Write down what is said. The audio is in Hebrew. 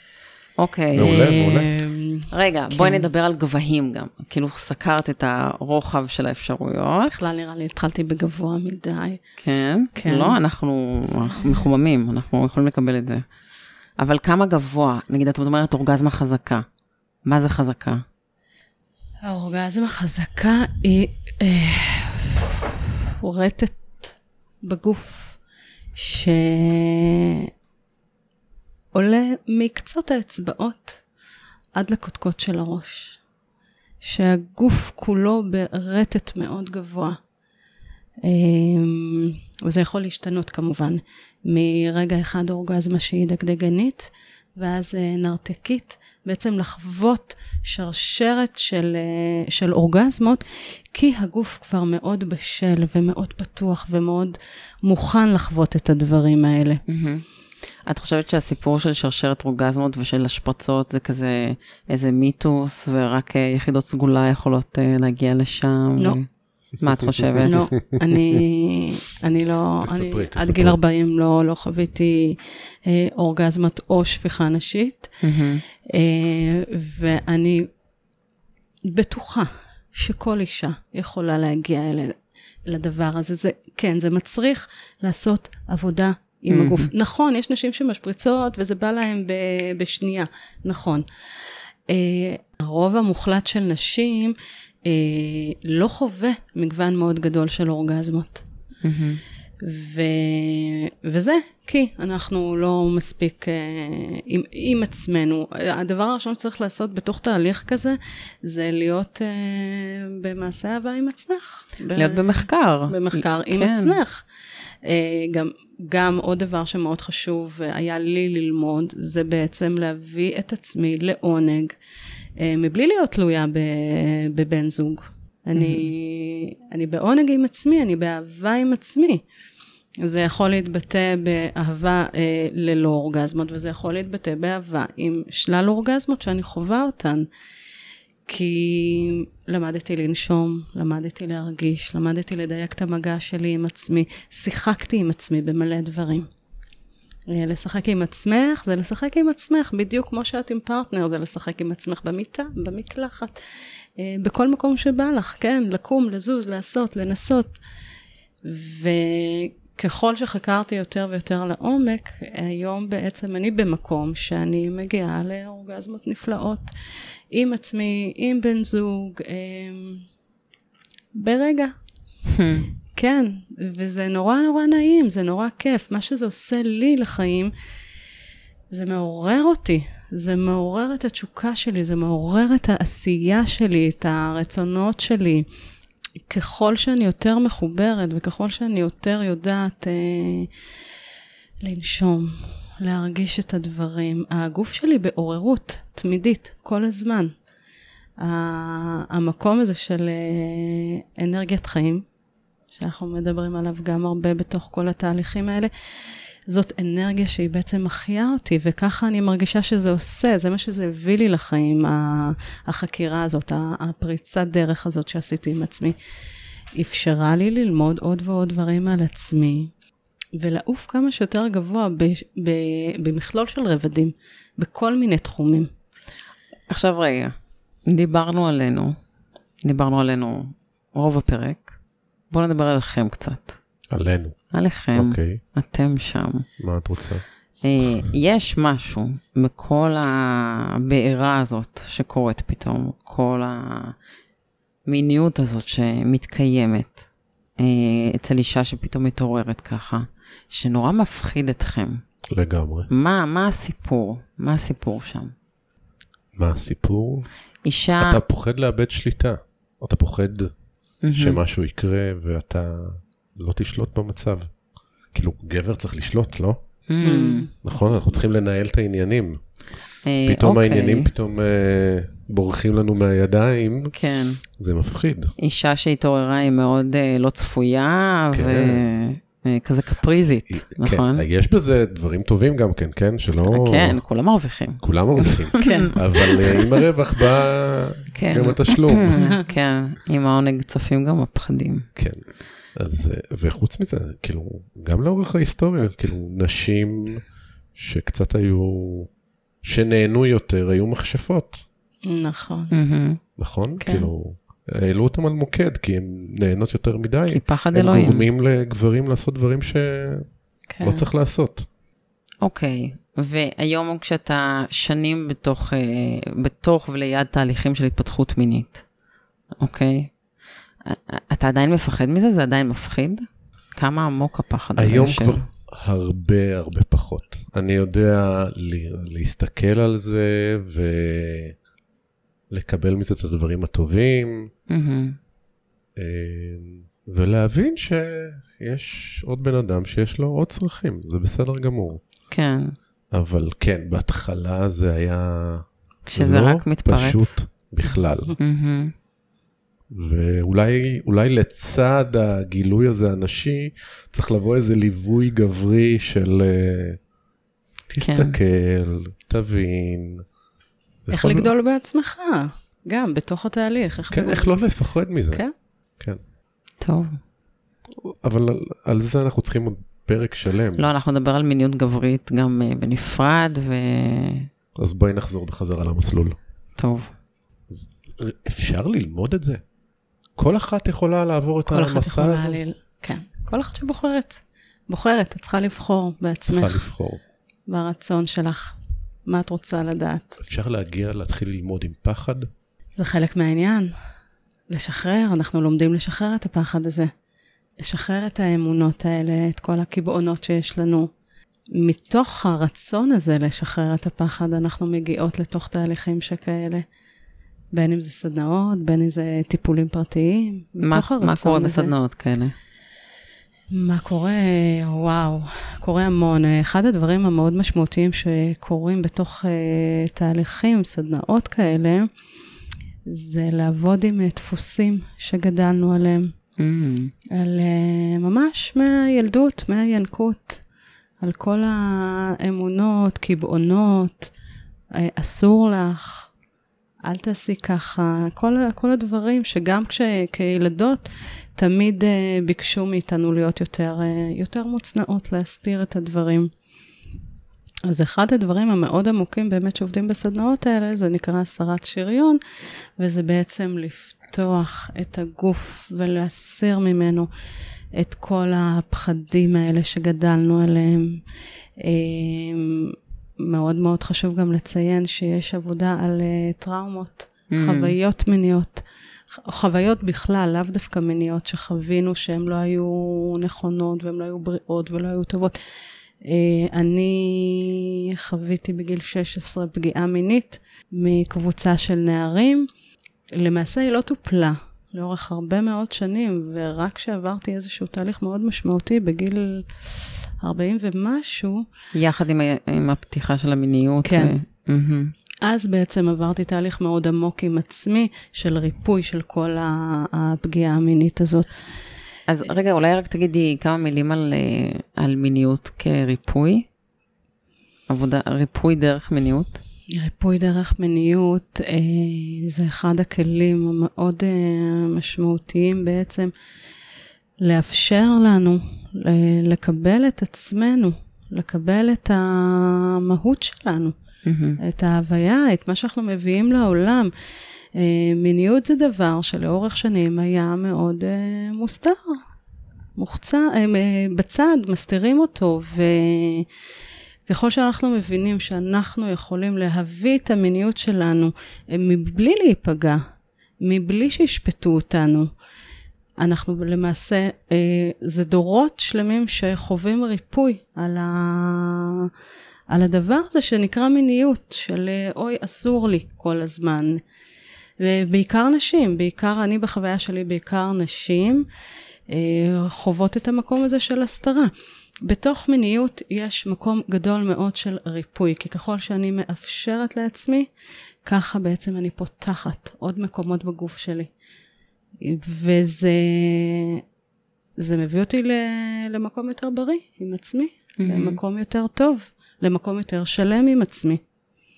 אוקיי. מעולה, מעולה. אה, רגע, בואי נדבר על גבהים גם. כאילו, סקרת את הרוחב של האפשרויות. בכלל נראה לי התחלתי בגבוה מדי. כן. כן. לא, אנחנו אנחנו מחוממים, אנחנו יכולים לקבל את זה. אבל כמה גבוה? נגיד, את אומרת אורגזמה חזקה. מה זה חזקה? האורגזמה החזקה היא אה, רטט בגוף, שעולה מקצות האצבעות עד לקודקוד של הראש. שהגוף כולו ברטט מאוד גבוה. אה, וזה יכול להשתנות כמובן, מרגע אחד אורגזמה שהיא דגדגנית, ואז אה, נרתקית, בעצם לחוות שרשרת של, אה, של אורגזמות, כי הגוף כבר מאוד בשל ומאוד פתוח ומאוד מוכן לחוות את הדברים האלה. מהמם. את חושבת שהסיפור של שרשרת אורגזמות ושל השפרצות זה כזה איזה מיתוס, ורק אה, יחידות סגולה יכולות אה, להגיע לשם? לא. מה את חושבת? לא, אני, אני לא, תספרי, אני, תספרי. עד גיל 40 לא, לא חוויתי אה, אורגזמת או שפיכה נשית. אה, ואני בטוחה שכל אישה יכולה להגיע אל, לדבר הזה. זה, כן, זה מצריך לעשות עבודה עם הגוף. נכון, יש נשים שמשפריצות וזה בא להן ב- בשנייה, נכון. אה, הרוב המוחלט של נשים אה, לא חווה מגוון מאוד גדול של אורגזמות. מהמם. ו... וזה כי אנחנו לא מספיק אה, עם, עם עצמנו. הדבר הראשון שצריך לעשות בתוך תהליך כזה, זה להיות אה, במעשה אהבה עם עצמך. ב- להיות במחקר. במחקר עם כן. עצמך. אה, גם, גם עוד דבר שמאוד חשוב היה לי ללמוד, זה בעצם להביא את עצמי לעונג. אה, מבלי להיות תלויה בבן זוג. אני, אני בעונג עם עצמי, אני באהבה עם עצמי. זה יכול להתבטא באהבה אה, ללא אורגזמות, וזה יכול להתבטא באהבה עם שלל אורגזמות שאני חווה אותן. כי למדתי לנשום, למדתי להרגיש, למדתי לדייק את המגע שלי עם עצמי, שיחקתי עם עצמי במלא דברים. אה, לשחק עם עצמך זה לשחק עם עצמך, בדיוק כמו שאת עם פרטנר, זה לשחק עם עצמך במיטה, במקלחת, אה, בכל מקום שבא לך, כן, לקום, לזוז, לעשות, לנסות. וככל שחקרתי יותר ויותר לעומק, היום בעצם אני במקום שאני מגיעה לאורגזמות נפלאות עם עצמי, עם בן זוג, אה, ברגע. כן, וזה נורא נורא נעים, זה נורא כיף. מה שזה עושה לי לחיים, זה מעורר אותי. זה מעורר את התשוקה שלי, זה מעורר את העשייה שלי, את הרצונות שלי. ככל שאני יותר מחוברת וככל שאני יותר יודעת אה, לנשום, להרגיש את הדברים, הגוף שלי בעוררות תמידית, כל הזמן. המקום הזה של אה, אנרגיית חיים, שאנחנו מדברים עליו גם הרבה בתוך כל התהליכים האלה, זאת אנרגיה שהיא בעצם מחיה אותי, וככה אני מרגישה שזה עושה, זה מה שזה הביא לי לחיים, החקירה הזאת, הפריצת דרך הזאת שעשיתי עם עצמי. אפשרה לי ללמוד עוד ועוד דברים על עצמי, ולעוף כמה שיותר גבוה ב, ב, במכלול של רבדים, בכל מיני תחומים. עכשיו רגע, דיברנו עלינו, דיברנו עלינו רוב הפרק, בואו נדבר עליכם קצת. עלינו. עליכם, אוקיי. אתם שם. מה את רוצה? אה, יש משהו בכל הבעירה הזאת שקורית פתאום, כל המיניות הזאת שמתקיימת אה, אצל אישה שפתאום מתעוררת ככה, שנורא מפחיד אתכם. לגמרי. מה, מה הסיפור? מה הסיפור שם? מה הסיפור? אישה... אתה פוחד לאבד שליטה. אתה פוחד שמשהו יקרה ואתה לא תשלוט במצב. כאילו, גבר צריך לשלוט, לא? Mm. נכון, אנחנו צריכים לנהל את העניינים. אה, פתאום אוקיי. העניינים פתאום אה, בורחים לנו מהידיים, כן. זה מפחיד. אישה שהתעוררה היא מאוד אה, לא צפויה, כן. וכזה קפריזית, נכון? כן, יש בזה דברים טובים גם כן, כן? שלא... כן, כולם מרוויחים. כולם מרוויחים. כן. אבל אה, עם הרווח בא כן. גם התשלום. כן, עם העונג צפים גם הפחדים. כן. אז, אה, וחוץ מזה, כאילו, גם לאורך ההיסטוריה, כאילו, נשים שקצת היו, שנהנו יותר, היו מכשפות, נכון. נכון? כן. כאילו, העלו אותם על מוקד, כי הן נהנות יותר מדי. כי פחד הם אלוהים. גורמים לגברים לעשות דברים שלא כן. צריך לעשות. אוקיי, והיום כשאתה שנים בתוך, אה, בתוך וליד תהליכים של התפתחות מינית, אוקיי? אתה עדיין מפחד מזה? זה עדיין מפחיד? כמה עמוק הפחד הזה היום? כבר הרבה הרבה פחות. אני יודע להסתכל על זה ולקבל מזה את הדברים הטובים. אה, ולהבין שיש עוד בן אדם שיש לו עוד צרכים, זה בסדר גמור. כן, אבל כן, בהתחלה זה היה כשזה לא רק מתפרץ. פשוט בכלל. מהמם. ואולי אולי לצד הגילוי הזה הנשי, צריך לבוא איזה ליווי גברי של אה, תסתכל, תבין. זה איך יכול- לגדול בעצמך, גם בתוך התהליך. איך כן, איך לא לפחד מזה. כן. כן. טוב. אבל על, על זה אנחנו צריכים עוד פרק שלם. לא, אנחנו נדבר על מיניות גברית גם אה, בנפרד, אז בואי נחזור בחזרה למסלול. וטוב. אפשר ללמוד את זה? כל אחת יכולה לעבור את כל אחת המסע יכולה הזה? כן, כל אחת שבוחרת. בוחרת, את צריכה לבחור צריכה בעצמך, לבחור. ברצון שלך. מה את רוצה לדעת? אפשר להגיע, להתחיל ללמוד עם פחד? זה חלק מהעניין. לשחרר, אנחנו לומדים לשחרר את הפחד הזה. לשחרר את האמונות האלה, את כל הקיבעונות שיש לנו. מתוך הרצון הזה לשחרר את הפחד, אנחנו מגיעות לתוך תהליכים שכאלה. בין אם זה סדנאות, בין אם זה טיפולים פרטיים. מה מה קורה הזה. בסדנאות כאלה? מה קורה? וואו, קורה המון. אחד הדברים המאוד משמעותיים שקורים בתוך uh, תהליכים, סדנאות כאלה, זה לעבוד עם uh, דפוסים שגדלנו עליהם. Mm. על uh, ממש מהילדות, מהינקות, על כל האמונות, קבעונות, uh, אסור לך, אל תעשי ככה, כל, כל הדברים שגם כילדות תמיד uh, ביקשו מאיתנו להיות יותר, uh, יותר מוצנעות, להסתיר את הדברים. אז אחד הדברים המאוד עמוקים באמת שעובדים בסדנאות האלה, זה נקרא הסרת שריון, וזה בעצם לפתוח את הגוף ולהסיר ממנו את כל הפחדים האלה שגדלנו עליהם. מאוד מאוד חשוב גם לציין שיש עבודה על טראומות, mm. חוויות מיניות. חוויות בכלל, לאו דווקא מיניות שחווינו שהן לא היו נכונות והן לא היו בריאות ולא היו טובות. אה, אני חוויתי בגיל 16 פגיעה מינית מקבוצה של נערים. למעשה היא לא טופלה לאורך הרבה מאוד שנים, ורק כשעברתי איזשהו תהליך מאוד משמעותי בגיל 40 ומשהו. יחד עם, עם הפתיחה של המיניות. כן. ו... Mm-hmm. אז בעצם עברתי תהליך מאוד עמוק עם עצמי, של ריפוי של כל הפגיעה המינית הזאת. אז רגע, אולי רק תגידי כמה מילים על, אה, על מיניות כריפוי? עבודה, ריפוי דרך מיניות? ריפוי דרך מיניות אה, זה אחד הכלים המאוד אה, משמעותיים בעצם לאפשר לנו לקבל את עצמנו, לקבל את המהות שלנו. mm-hmm. את ההוויה, את מה שאנחנו מביאים לעולם. Uh, מיניות זה דבר שלאורך שנים היה מאוד uh, מוסתר, מוחצה, בצד, מסתירים אותו, וככל שאנחנו מבינים שאנחנו יכולים להביא את המיניות שלנו מבלי להיפגע, מבלי שישפטו אותנו, אנחנו למעשה, אה, זה דורות שלמים שחווים ריפוי על, ה, על הדבר הזה שנקרא מיניות, של אוי, אסור לי כל הזמן. ובעיקר נשים, בעיקר אני בחוויה שלי, בעיקר נשים, אה, חוות את המקום הזה של הסתרה. בתוך מיניות יש מקום גדול מאוד של ריפוי, כי ככל שאני מאפשרת לעצמי, ככה בעצם אני פותחת עוד מקומות בגוף שלי. וזה זה מביא אותי למקום יותר בריא עם עצמי, mm-hmm. למקום יותר טוב. למקום יותר שלם עם עצמי.